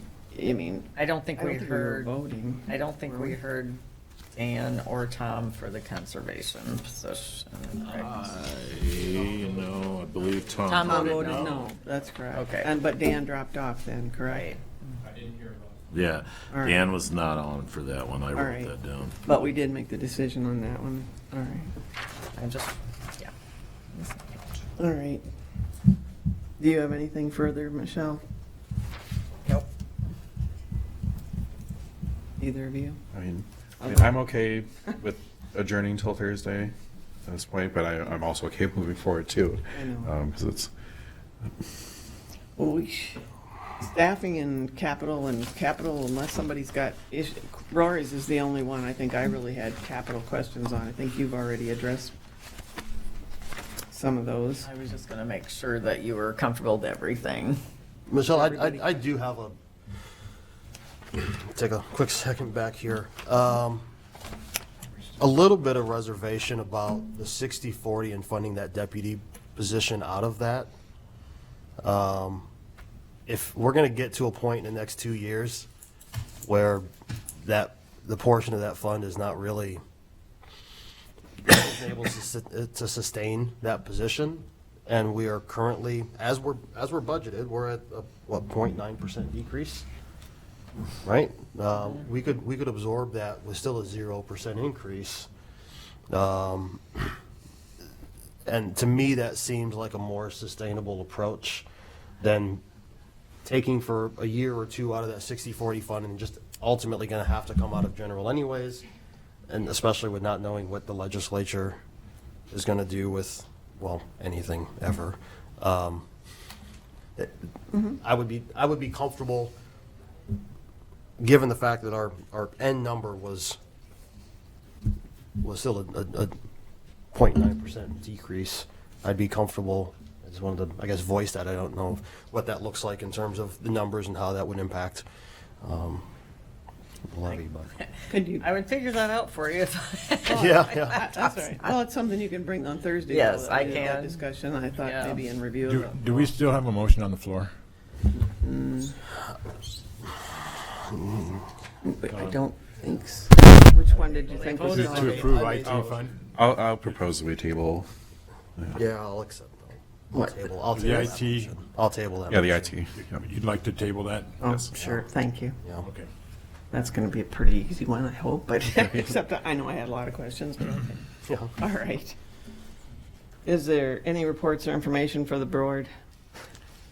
I mean, I don't think I we don't think we were heard, voting. I don't think were we we? heard Dan or Tom for the conservation position. Ah. right? I, no, I believe Tom. Tom Tom voted voted no. no, that's correct. Okay. And, but Dan dropped off then, Right, correct? Yeah, All right. Dan was not on for that one, I wrote right. that down. But we did make the decision on that one, all right, I'm just, yeah. all right. Do you have anything further, Michelle, Nope. either of you? I mean, I mean, I'm okay with adjourning till Thursday at this point, but I, I'm also okay moving forward too. I know. Because it's, Well, we, sh- staffing and capital and capital, unless somebody's got issue, Rory's is the only one I think I really had capital questions on. I think you've already addressed some of those. I was just gonna make sure that you were comfortable with everything. Michelle, I, I, I do have a, take a quick second back here. Um, a little bit of reservation about the 60-40 and funding that deputy position out of that. Um, If we're gonna get to a point in the next two years where that, the portion of that fund is not really able to sus- uh, to sustain that position, and we are currently, as we're, as we're budgeted, we're at, a, what, 0.9% decrease? Right? Uh, We could, we could absorb that with still a 0% increase. Um, And to me, that seems like a more sustainable approach than taking for a year or two out of that 60/40 fund and just ultimately going to have to come out of general anyways, and especially with not knowing what the legislature is going to do with, well, anything ever. Um, it- I would be, I would be comfortable, given the fact that our, our end number was, was still a, a- a 0.9% decrease, I'd be comfortable, I just wanted to, I guess, voice that. I don't know what that looks like in terms of the numbers and how that would impact um, the levy, but, Could you, I would figure that out for you if yeah, yeah. that's all right. Well, it's something you can bring on Thursday. Yes, though, that I we have that can. Discussion, I thought Yeah. maybe in review. Do, of the- do we still have a motion on the floor? But I don't think so. Which one did you think was To- To going? approve I IT made- fund? I'll, I'll propose that we table, Yeah, I'll accept that. I'll What? table, I'll The table that. IT I'll table that. yeah, the motion. IT. yeah. You'd like to table that? Oh, sure, thank you. Yeah. Okay. That's gonna be a pretty easy one, I hope, but, except that I know I had a lot of questions, but okay. Yeah. All right. Is there any reports or information for the board?